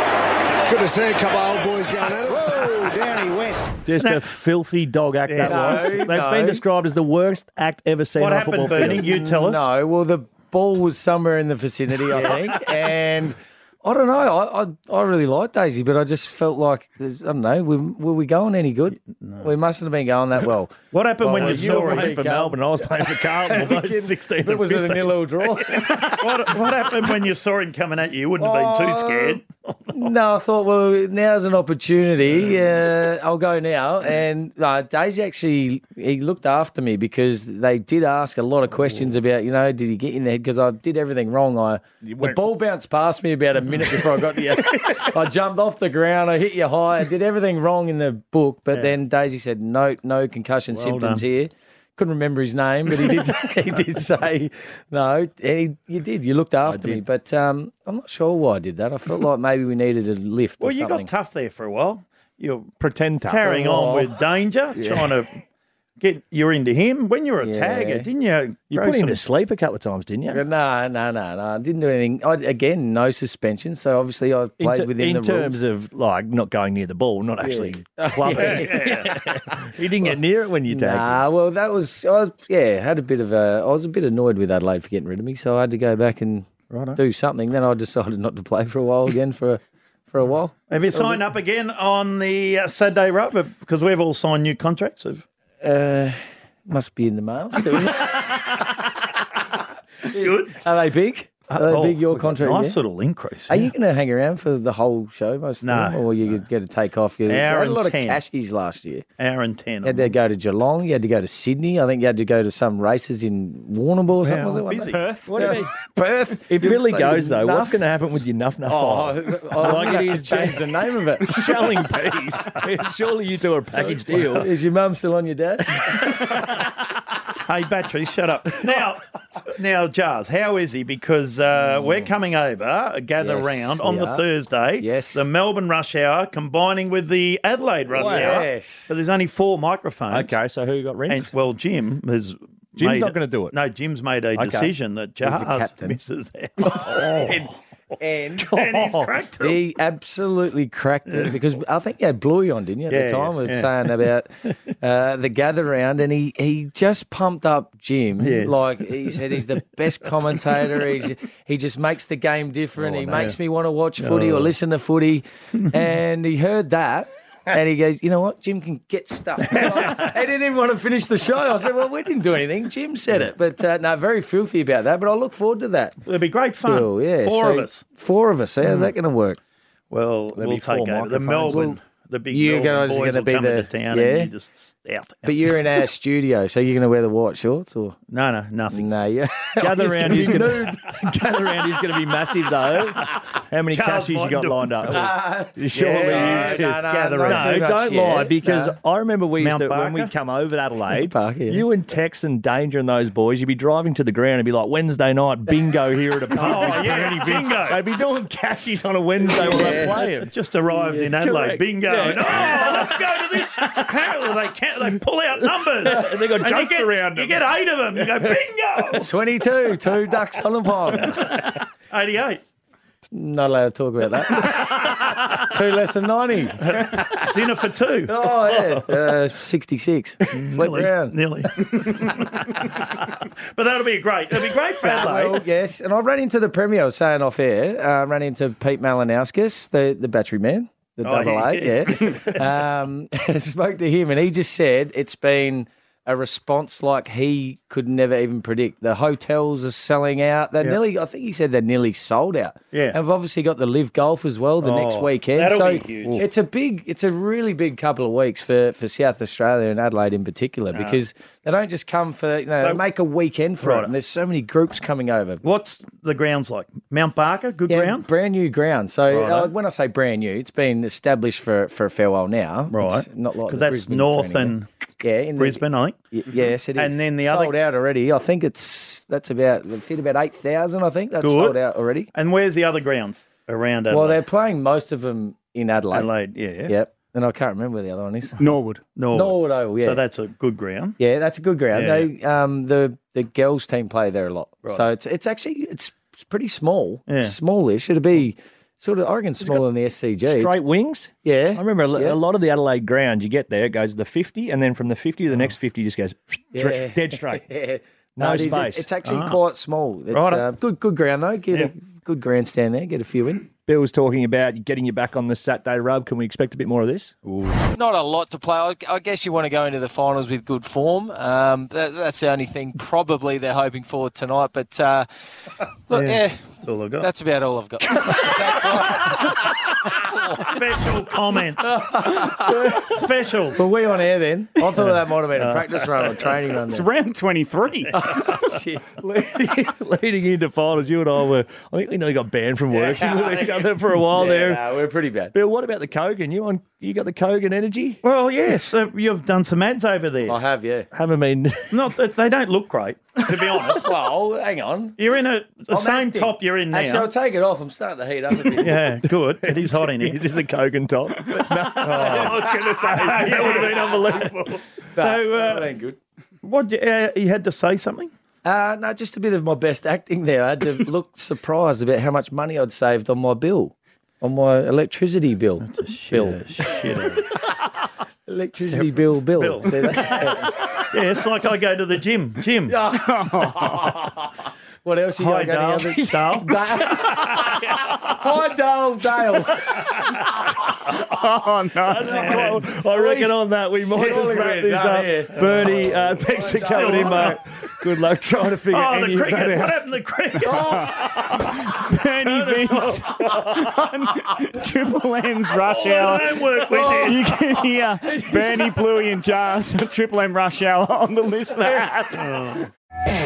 It's good to see a couple of old boys going at it. Whoa, down he went. Just a filthy dog act Yeah. that No, was. That's no. been described as the worst act ever seen What on a happened, football Bernie? field. You tell us. No, well, the ball was somewhere in the vicinity, I think, and I don't know. I, I I really liked Daisy, but I just felt like there's- I don't know. We, were we going any good? We mustn't have been going that well. What happened when Well, you you saw were him? Playing for Melbourne, I was playing for Carlton. when I was 16 It was to an 15. nil draw. What, what happened when you saw him coming at you? You wouldn't have been too Uh, scared. no, I thought, well, now's an opportunity. Uh, I'll go now. And uh, Daisy actually, he looked after me because they did ask a lot of questions about, you know, did he get in there? Because I did everything wrong. I the ball bounced past me about a minute before I got to you. I jumped off the ground. I hit you high. I did everything wrong in the book. But then Daisy said, no, no concussion symptoms done. here. Couldn't remember his name, but he did. he did say no. He, you did. You looked after me, but um, I'm not sure why I did that. I felt like maybe we needed a lift. or Well, you something. got tough there for a while. You're Pretend tough. carrying on while. with danger, trying to get you're into him. When you were a Yeah. tagger, didn't you? You grow put him some- to sleep a couple of times, didn't you? No, no, no, no. I didn't do anything. I, again, no suspension. So obviously, I In, played ter- within in the terms rules. of like not going near the ball, not actually clubbing. he didn't get near it when you tagged him. Nah, well, that was. I was, yeah, had a bit of a. I was a bit annoyed with Adelaide for getting rid of me, so I had to go back and do something. Then I decided not to play for a while again for for a while. Have you signed up again on the uh, Saturday row? Because we've all signed new contracts. Of Uh, Must be in the mail. still. good, Oh, Are they Uh, big? Are they big? Your contract? Nice yeah? little increase. Are you going to hang around for the whole show most of the No. time, or you going to take off? You you Hour had a and lot 10. of cashies last year. Hour and ten. You had to go to Geelong. You had to go to Sydney. I think you had to go to some races in Warrnambool or something. was it? Wasn't busy. it? Perth. What if he- Perth. If Billy goes though, what's Nuff. going to happen with your nuff nuff? Oh, file? I Like like it it is is change the name of it. shelling peas. Surely you two are a package deal. Is your mum still on your dad? Hey, battery, shut up. Now, now, Jars, how is he? Because uh, we're coming over, uh, gather Yes, round on we the are. Thursday. Yes. The Melbourne rush hour combining with the Adelaide rush hour. Yes. So there's only four microphones. Okay, so who got And, rinsed? well, Jim has. Jim's made- not gonna do it. No, Jim's made a Okay. decision that Jars captain. misses out. And and, And he's cracked him. he absolutely cracked it because I think you had Bluey on, didn't you? At Yeah, the time, yeah, we were yeah. saying about uh, the gather round, and he, he just pumped up Jim. Yes. Like he said, he's the best commentator. He's, he just makes the game Oh, different. he makes me want to watch footy or listen to footy. and he heard that. And he goes, you know what? Jim can get stuff. Like, he didn't even want to finish the show. I said, well, we didn't do anything. Jim said it. But uh, no, very filthy about that. But I look forward to that. It'll be great fun. Still, yeah. Four of so- us. Mm. Four of us. eh? How's that going to work? Well, be we'll take four over the microphones. Melbourne. The big You Melbourne guys are boys gonna will be come the- into town yeah? and you just out. But you're in our studio, so you're going to wear the white shorts or no, no, nothing. no? Yeah, Gather It's round gonna is be going nude. to gather round is going to be massive though. How many Charles cashies you got Moynihan. lined up? Surely you yeah, no, two no, gather no, round. too No, much don't yet. lie because No. I remember we used Mount to, when Barker? we'd come over to Adelaide, Barker, yeah. you and Tex and Danger and those boys, you'd be driving to the ground and be like Wednesday night bingo here at a pub. Oh, yeah, Bernie Vince." bingo. They'd be doing cashies on a Wednesday while they play it. Just arrived in Adelaide. correct. Bingo. Yeah. And, oh, let's go to this. Apparently, they can't. They pull out numbers. and they got you jokes get- around You them. get eight of them. You go bingo. 22, two ducks on a pond. Eighty-eight. Not allowed to talk about that. two less than 90. Dinner for two. Oh, yeah. Uh, 66. Flip round. Nearly. but that'll be great. It'll be great for Well, Adelaide. yes. And I ran into the Premier, I was saying off air, uh, ran into Pete Malinowskis, the, the battery man, the Oh, double yeah, eight, yeah. um, spoke to him, and he just said it's been a response like he could never even predict. The hotels are selling out. They're nearly, I think he said they're nearly sold out. Yeah. And we've obviously got the live golf as well the next Oh, weekend. that'll so be huge. it's a big, it's a really big couple of weeks for, for South Australia and Adelaide in particular because they don't just come for, you know, they make a weekend for Right. it. And there's so many groups coming over. What's the grounds like? Mount Barker, good Yeah, ground. brand new ground. So uh, Righto. when I say brand new, it's been established for, for a fair while now. Right. It's not like Because the that's Brisbane north training and ground. yeah, in the- Brisbane, I think. y- yes, it is. and then the other- sold out already. I think it's that's about they fit about eight thousand. I think that's Good. sold out already. And where's the other grounds around Adelaide? Well, they're playing most of them in Adelaide. Adelaide, yeah. yeah. Yep. And I can't remember where the other one is. Norwood. Norwood. Norwood Oval. Yeah. So that's a good ground. Yeah, that's a good ground. Yeah, they um the the girls team play there a lot, Right. so it's it's actually it's pretty small. Yeah. It's smallish. It'll be sort of I reckon smaller than the SCG. It's- Straight wings. Yeah, I remember a, yeah. a lot of the Adelaide grounds. You get there, it goes to the fifty, and then from the fifty to the next fifty, just goes Yeah. dead straight. Yeah. No it is. It- space. It's actually quite small. It's Ah. Righto. uh, good good ground though. Get Yeah. a good grandstand there. Get a few in. Bill was talking about getting you back on the Saturday rub. Can we expect a bit more of this? Not a lot to play. I- I guess you want to go into the finals with good form. Um, that, that's the only thing probably they're hoping for tonight. But uh, look, yeah. That's all I've got. that's about all I've got. Special comments. Special. Were we on air then? I thought that might have been a practice run or a training run. It's There. round 23. Leading into finals, you and I were. I think we nearly got banned from working with each other for a while there. we're pretty bad. Bill, what about the Kogan? You on? You got the Kogan energy? Well, yes, uh, you've done some ads over there. I have, yeah. Haven't been. Not that they don't look great, to be honest. Well, hang on. You're in a the I'm same acting. top you're in now. Actually, I'll take it off. I'm starting to heat up a bit. yeah, good. It is hot in Is here. this a Kogan top? But no, I was going to say that would have been unbelievable. So, That uh, ain't good. what uh, you had to say something? Uh, no, just a bit of my best acting there. I had to look surprised about how much money I'd saved on my bill, on my electricity bill. bill. Electricity bill, bill. Bill. See that? Yeah, it's like I go to the gym. Gym. what else you Hi, got? Any Dale. other- Dale. Dale. Hi, Dale. Dale. oh, no. Well, I reckon on that we might just wrap this up. Bernie, uh, thanks for coming in, mate. Good luck trying to figure Oh, any the of that out. cricket. What happened to the cricket? Bernie Vince on Triple M's Rush Hour. Don't work with it. You can hear Bernie, Bluey, and Jars on Triple M Rush Hour on the listener app.